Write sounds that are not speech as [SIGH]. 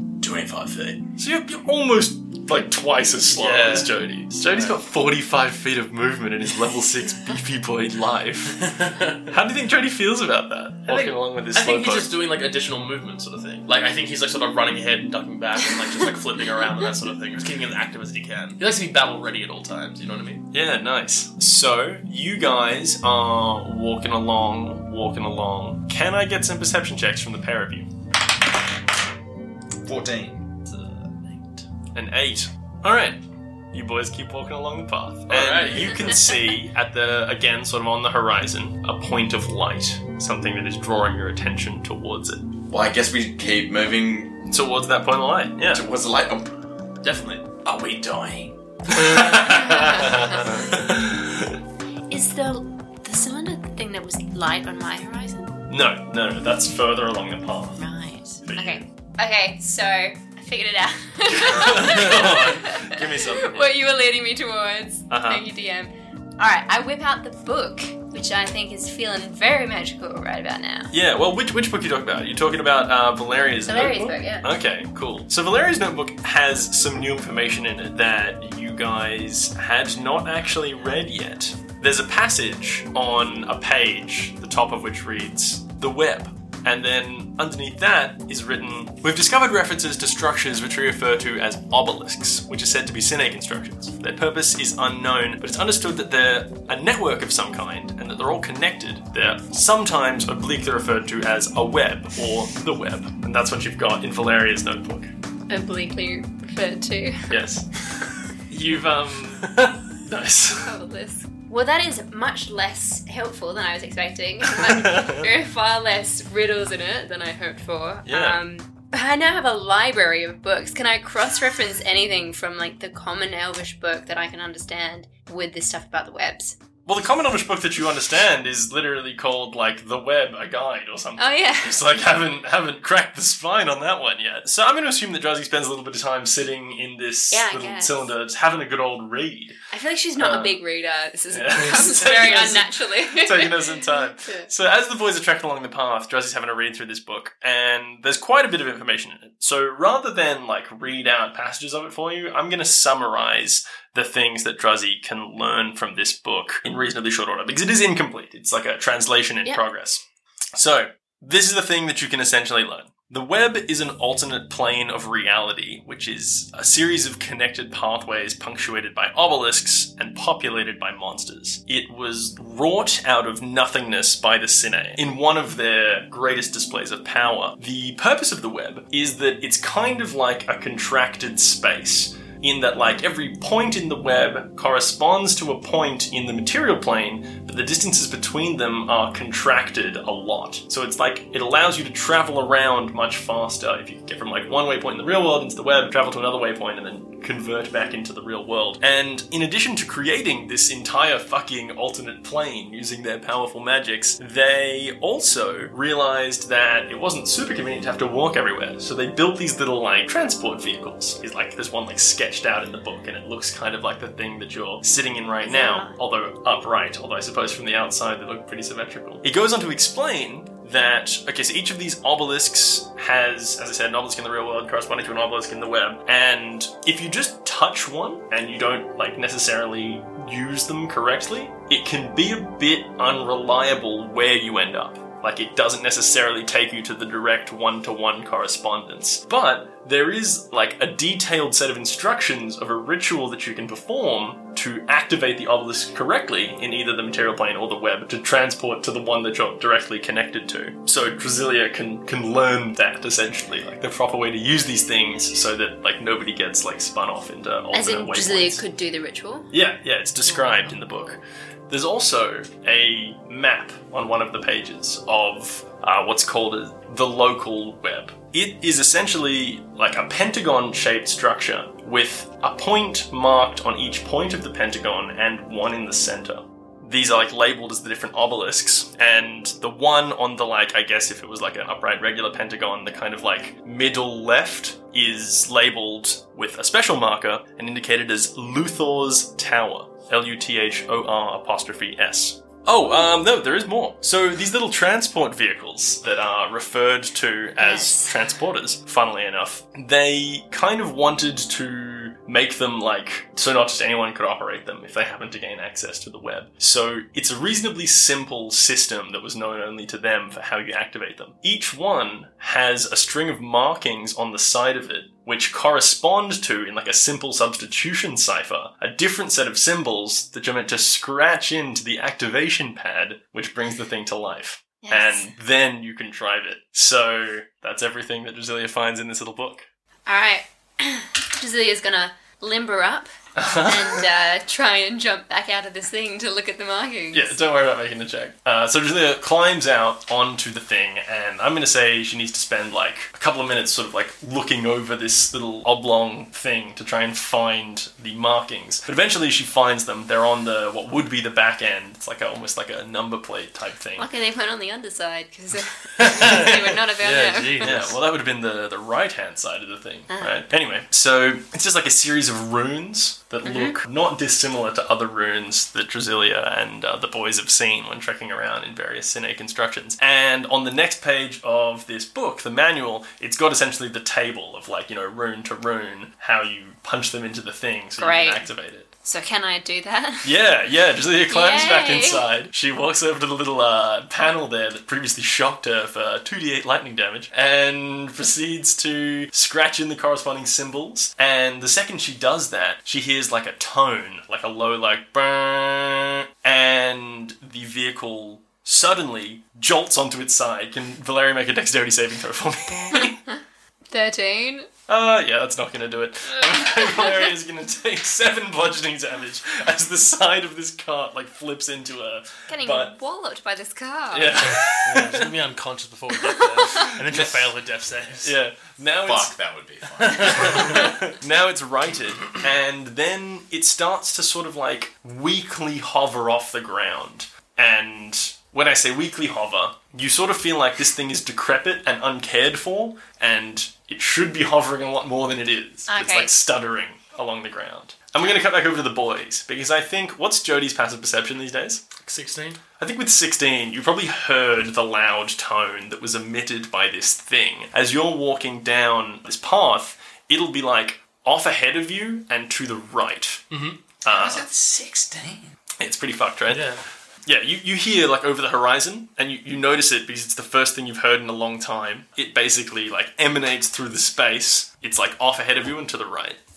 [LAUGHS] 25 feet. So you're, you're almost like twice as slow Yeah. as Jody. Jody's got 45 feet of movement in his level [LAUGHS] 6 beefy boy life. I How do you think Jody feels about that? Walking along with his slow think he's just doing like additional movement sort of thing. Like I think he's like sort of running ahead and ducking back and like just like flipping around and that sort of thing. Just keeping as active as he can. He likes to be battle ready at all times. You know what I mean? Yeah, nice. So you guys are walking along, walking along. Can I get some perception checks from the pair of you? 14. uh, An eight. All right. You boys keep walking along the path, and right. you can [LAUGHS] see at the again, sort of on the horizon, a point of light, something that is drawing your attention towards it. Well, I guess we keep moving Towards that point of light, yeah. [LAUGHS] towards the light. Oh, Definitely. Are we dying? Is the the cylinder thing that was light on my horizon? no, no, that's further along the [LAUGHS] path. Right. But Okay. Okay, so I figured it out. [LAUGHS] Go on, give me something. what you were leading me towards. Uh-huh. Thank you, DM. Alright, I whip out the book, which I think is feeling very magical right about now. Yeah, well, which which book are you talking about? You're talking about uh, Valeria's, Valeria's notebook. book, yeah. Okay, cool. So Valeria's notebook has some new information in it that you guys had not actually read yet. There's a passage on a page, the top of which reads "the web." And then underneath that is written, We've discovered references to structures which we refer to as obelisks, which are said to be Sinek constructions. Their purpose is unknown, but it's understood that they're a network of some kind and that they're all connected. They're sometimes obliquely referred to as a web or the web. And that's what you've got in Valeria's notebook. Obliquely referred to. [LAUGHS] Yes. [LAUGHS] You've, um. nice. [LAUGHS] Well, that is much less helpful than I was expecting. [LAUGHS] there are far less riddles in it than I hoped for. Yeah. Um, I now have a library of books. Can I cross-reference anything from like the common Elvish book that I can understand with this stuff about the webs? Well, the common Elvish book that you understand is literally called, like, The Web, a Guide or something. Oh yeah. [LAUGHS] It's like haven't haven't cracked the spine on that one yet. So I'm going to assume that Drowsy spends a little bit of time sitting in this Yeah, I little guess. cylinder, just having a good old read, I feel like she's not Uh, a big reader. This is yeah. [LAUGHS] [LAUGHS] comes It's very taking us- [LAUGHS] unnaturally. taking us in time. Yeah. So as the boys are trekking along the path, Drowsy's having a read through this book, and there's quite a bit of information in it. So rather than like read out passages of it for you, I'm going to summarize the things that Drowsy can learn from this book in reasonably short order because it is incomplete. It's like a translation in Yep. progress. So, this is the thing that you can essentially learn. The web is an alternate plane of reality, which is a series of connected pathways punctuated by obelisks and populated by monsters. It was wrought out of nothingness by the Sine in one of their greatest displays of power. The purpose of the web is that it's kind of like a contracted space in that like every point in the web corresponds to a point in the material plane, but the distances between them are contracted a lot. So it's like it allows you to travel around much faster if you get from like one waypoint in the real world into the web, travel to another waypoint, and then convert back into the real world. And in addition to creating this entire fucking alternate plane using their powerful magics, they also realized that it wasn't super convenient to have to walk everywhere. So they built these little like transport vehicles. It's like there's one like sketched out in the book, and it looks kind of like the thing that you're sitting in right now, although upright. Although I suppose from the outside they look pretty symmetrical. He goes on to explain that okay, so each of these obelisks has, as I said, an obelisk in the real world corresponding to an obelisk in the web, and if you just touch one and you don't like necessarily use them correctly, it can be a bit unreliable where you end up. Like it doesn't necessarily take you to the direct one-to-one correspondence, but there is like a detailed set of instructions of a ritual that you can perform to activate the obelisk correctly in either the material plane or the web to transport to the one that you're directly connected to. So Drasilia can can learn that essentially, like the proper way to use these things so that like nobody gets like spun off into alternate [LAUGHS] As in, waypoints. Drasilia could do the ritual. Yeah, yeah, it's described in the book. There's also a map on one of the pages of uh, what's called a, the local web. It is essentially like a pentagon shaped structure with a point marked on each point of the pentagon and one in the center. These are like labeled as the different obelisks, and the one on the like, I guess if it was like an upright regular pentagon, the kind of like middle left is labeled with a special marker and indicated as Luthor's Tower. L U T H O R apostrophe S. Oh, um, no, there is more. So these little transport vehicles that are referred to as Yes. transporters, funnily enough, they kind of wanted to make them like so not just anyone could operate them if they happened to gain access to the web. So it's a reasonably simple system that was known only to them for how you activate them. Each one has a string of markings on the side of it which correspond to in like a simple substitution cipher a different set of symbols that you're meant to scratch into the activation pad which brings the thing to life Yes. and then you can drive it. So that's everything that Drasilia finds in this little book. All right, [CLEARS THROAT] Drasilia's gonna [LAUGHS] limber up and uh, try and jump back out of this thing to look at the markings. Yeah, don't worry about making the check. Uh, so Drasilia climbs out onto the thing, and I'm going to say she needs to spend like a couple of minutes sort of like looking over this little oblong thing to try and find the markings. But eventually she finds them. They're on the what would be the back end. It's like a, almost like a number plate type thing. Luckily, they weren't on the underside [LAUGHS] because [LAUGHS] they were not about Uh. Yeah, them. Jesus. Yeah, well, that would have been the, the right hand side of the thing, right? Anyway, so it's just like a series of runes that Mm-hmm. look not dissimilar to other runes that Drasilia and uh, the boys have seen when trekking around in various Cine constructions. And on the next page of this book, the manual, it's got essentially the table of like, you know, rune to rune, how you punch them into the thing so you Great. can activate it. So can I do that? [LAUGHS] Yeah, yeah. Drasilia climbs back Yay. inside. She walks over to the little uh, panel there that previously shocked her for 2d8 lightning damage and proceeds to scratch in the corresponding symbols. And the second she does that, she hears like a tone, like a low, like, "brrrr," and the vehicle suddenly jolts onto its side. Can Valeria make a dexterity saving throw for me? Thirteen. Uh, yeah, that's not gonna do it. [LAUGHS] Valeria is gonna take seven bludgeoning damage as the side of this cart like flips into her. Getting But- walloped by this car. Yeah, Yeah, she's gonna be unconscious before we get [LAUGHS] there, and then she'll fail her death saves. yeah. Now Fuck, that would be fun. it's now it's righted, and then it starts to sort of like weakly hover off the ground. And when I say weakly hover, you sort of feel like this thing is decrepit and uncared for, and it should be hovering a lot more than it is. It's Okay. like stuttering along the ground. And we're gonna cut back over to the boys because I think what's Jody's passive perception these days? Sixteen. I think with 16, you probably heard the loud tone that was emitted by this thing. As you're walking down this path, it'll be like off ahead of you and to the right. Hmm. Uh-huh. I said 16. It's pretty fucked, right? Yeah. Yeah, you, you hear like over the horizon and you, you notice it because it's the first thing you've heard in a long time. It basically like emanates through the space. It's like off ahead of you and to the right.